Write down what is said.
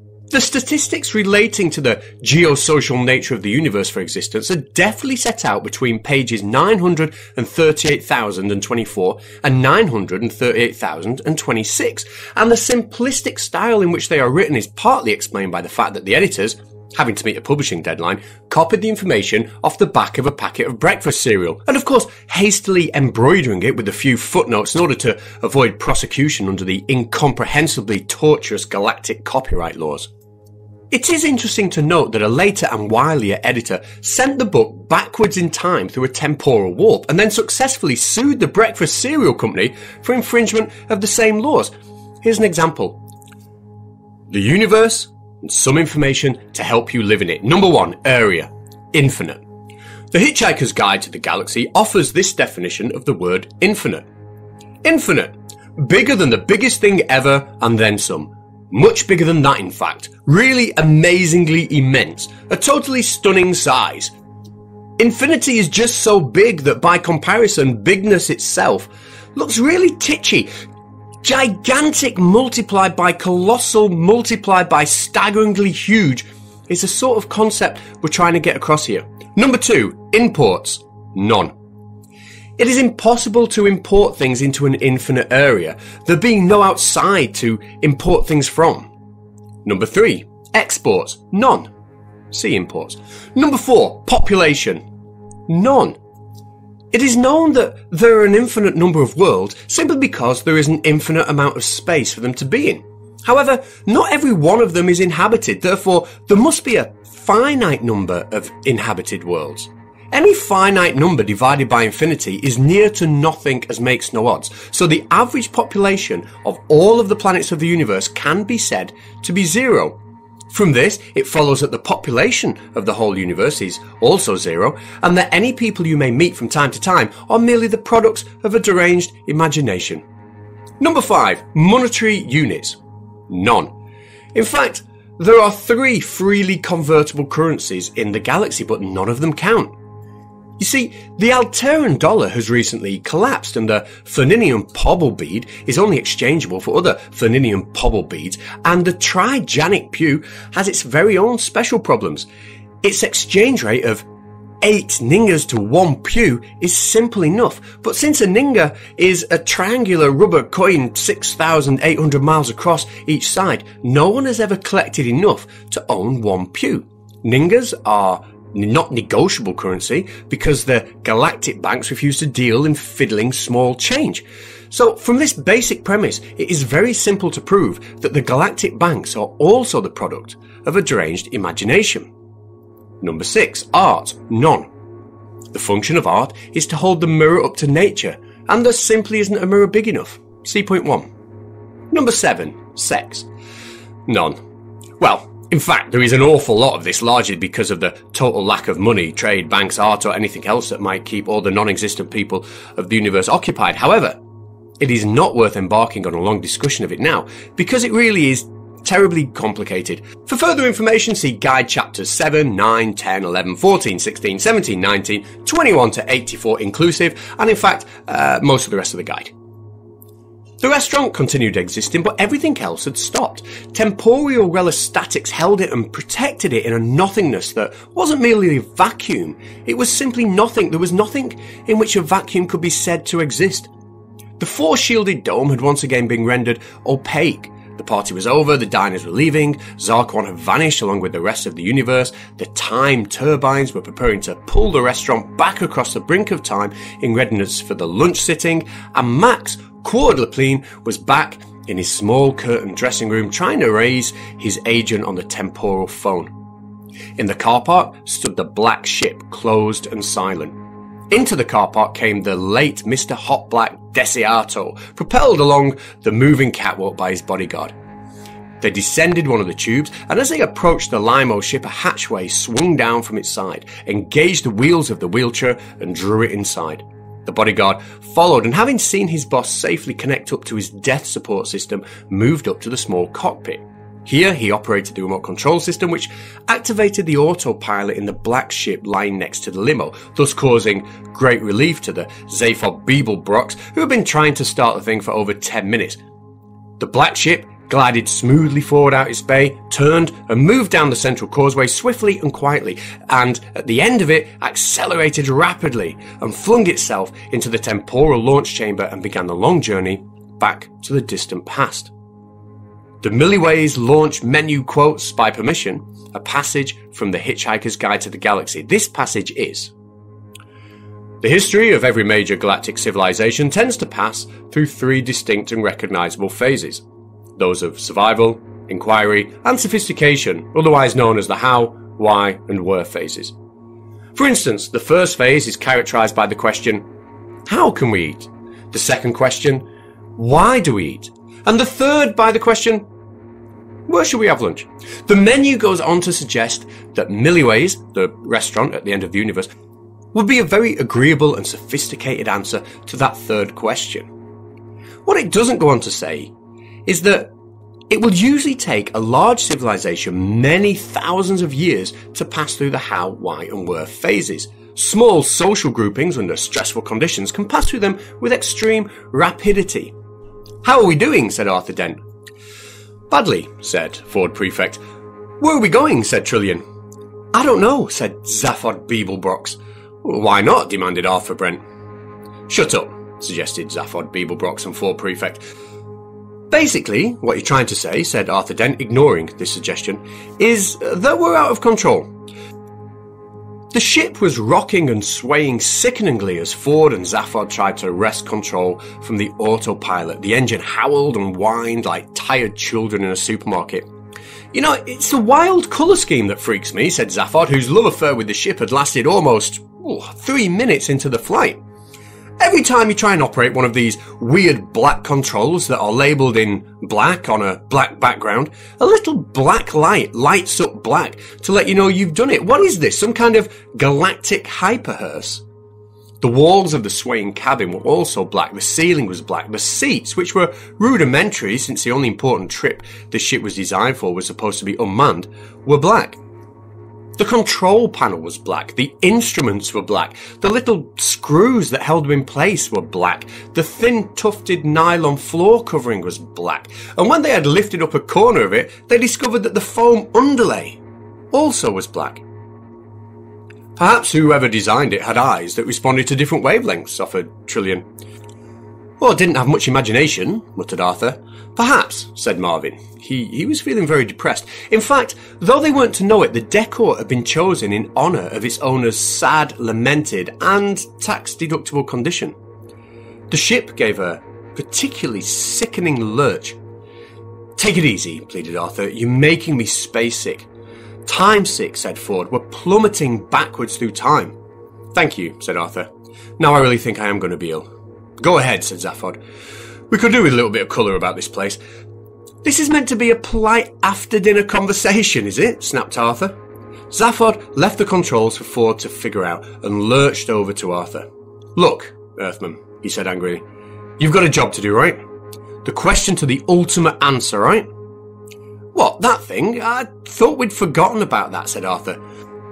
The statistics relating to the geosocial nature of the universe for existence are deftly set out between pages 938,024 and 938,026, and the simplistic style in which they are written is partly explained by the fact that the editors, having to meet a publishing deadline, copied the information off the back of a packet of breakfast cereal, and of course hastily embroidering it with a few footnotes in order to avoid prosecution under the incomprehensibly tortuous galactic copyright laws. It is interesting to note that a later and wilier editor sent the book backwards in time through a temporal warp and then successfully sued the breakfast cereal company for infringement of the same laws. Here's an example. The universe and some information to help you live in it. Number one, area. Infinite. The Hitchhiker's Guide to the Galaxy offers this definition of the word infinite. Infinite. Bigger than the biggest thing ever and then some. Much bigger than that, in fact. Really amazingly immense. A totally stunning size. Infinity is just so big that by comparison, bigness itself looks really titchy. Gigantic multiplied by colossal multiplied by staggeringly huge is the sort of concept we're trying to get across here. Number two, imports. None. It is impossible to import things into an infinite area, there being no outside to import things from. Number three, exports. None. See imports. Number four, population. None. It is known that there are an infinite number of worlds simply because there is an infinite amount of space for them to be in. However, not every one of them is inhabited, therefore, there must be a finite number of inhabited worlds. Any finite number divided by infinity is near to nothing as makes no odds, so the average population of all of the planets of the universe can be said to be zero. From this, it follows that the population of the whole universe is also zero, and that any people you may meet from time to time are merely the products of a deranged imagination. Number 5. Monetary units. None. In fact, there are three freely convertible currencies in the galaxy, but none of them count. You see, the Altairian dollar has recently collapsed and the Ferninian pobble bead is only exchangeable for other Ferninian pobble beads and the Triganic pew has its very own special problems. Its exchange rate of 8 ningis to 1 pew is simple enough, but since a ningi is a triangular rubber coin 6,800 miles across each side, no one has ever collected enough to own one pew. Ningis are not negotiable currency because the galactic banks refuse to deal in fiddling small change. So from this basic premise, it is very simple to prove that the galactic banks are also the product of a deranged imagination. Number six, art, none. The function of art is to hold the mirror up to nature, and there simply isn't a mirror big enough. See point one. Number seven, sex. None. Well, in fact, there is an awful lot of this largely because of the total lack of money, trade, banks, art, or anything else that might keep all the non-existent people of the universe occupied. However, it is not worth embarking on a long discussion of it now, because it really is terribly complicated. For further information, see guide chapters 7, 9, 10, 11, 14, 16, 17, 19, 21 to 84 inclusive, and in fact, uh, most of the rest of the guide. The restaurant continued existing, but everything else had stopped. Temporal relastatics held it and protected it in a nothingness that wasn't merely a vacuum. It was simply nothing. There was nothing in which a vacuum could be said to exist. The force shielded dome had once again been rendered opaque. The party was over, the diners were leaving, Zarquon had vanished along with the rest of the universe, the time turbines were preparing to pull the restaurant back across the brink of time in readiness for the lunch sitting, and Max Quordlepleen was back in his small curtained dressing room trying to raise his agent on the temporal phone. In the car park stood the black ship, closed and silent. Into the car park came the late Mr. Hotblack Desiato, propelled along the moving catwalk by his bodyguard. They descended one of the tubes, and as they approached the Limo ship, a hatchway swung down from its side, engaged the wheels of the wheelchair, and drew it inside. The bodyguard followed and having seen his boss safely connect up to his death support system, moved up to the small cockpit. Here, he operated the remote control system, which activated the autopilot in the black ship lying next to the limo, thus causing great relief to the Zaphod Beeblebrox, who had been trying to start the thing for over 10 minutes. The black ship glided smoothly forward out its bay, turned and moved down the central causeway swiftly and quietly, and at the end of it accelerated rapidly and flung itself into the temporal launch chamber and began the long journey back to the distant past. The Milliways launch menu quotes, by permission, a passage from The Hitchhiker's Guide to the Galaxy. This passage is The history of every major galactic civilization tends to pass through three distinct and recognizable phases those of survival, inquiry, and sophistication, otherwise known as the how, why, and where phases. For instance, the first phase is characterized by the question, How can we eat? The second question, Why do we eat? And the third by the question, Where should we have lunch? The menu goes on to suggest that Milliways, the restaurant at the end of the universe, would be a very agreeable and sophisticated answer to that third question. What it doesn't go on to say is that it will usually take a large civilization many thousands of years to pass through the how, why, and where phases. Small social groupings under stressful conditions can pass through them with extreme rapidity. How are we doing? said Arthur Dent. Badly, said Ford Prefect. Where are we going? said Trillian. I don't know, said Zaphod Beeblebrox. Why not? demanded Arthur Brent. Shut up, suggested Zaphod Beeblebrox and Ford Prefect. Basically, what you're trying to say, said Arthur Dent, ignoring this suggestion, is that we're out of control. The ship was rocking and swaying sickeningly as Ford and Zaphod tried to wrest control from the autopilot. The engine howled and whined like tired children in a supermarket. You know, it's the wild colour scheme that freaks me, said Zaphod, whose love affair with the ship had lasted almost three minutes into the flight. Every time you try and operate one of these weird black controls that are labelled in black on a black background, a little black light lights up black to let you know you've done it. What is this? Some kind of galactic hyperhearse? The walls of the swaying cabin were also black, the ceiling was black, the seats, which were rudimentary since the only important trip the ship was designed for was supposed to be unmanned, were black. The control panel was black, the instruments were black, the little screws that held them in place were black, the thin tufted nylon floor covering was black, and when they had lifted up a corner of it, they discovered that the foam underlay also was black. Perhaps whoever designed it had eyes that responded to different wavelengths, offered Trillian. Well, didn't have much imagination, muttered Arthur. Perhaps, said Marvin. He, he was feeling very depressed. In fact, though they weren't to know it, the decor had been chosen in honour of its owner's sad, lamented, and tax-deductible condition. The ship gave a particularly sickening lurch. Take it easy, pleaded Arthur. You're making me space sick. Time sick, said Ford. We're plummeting backwards through time. Thank you, said Arthur. Now I really think I am going to be ill. Go ahead, said Zaphod. We could do with a little bit of colour about this place. This is meant to be a polite after dinner conversation, is it? snapped Arthur. Zaphod left the controls for Ford to figure out and lurched over to Arthur. Look, Earthman, he said angrily. You've got a job to do, right? The question to the ultimate answer, right? What, that thing? I thought we'd forgotten about that, said Arthur.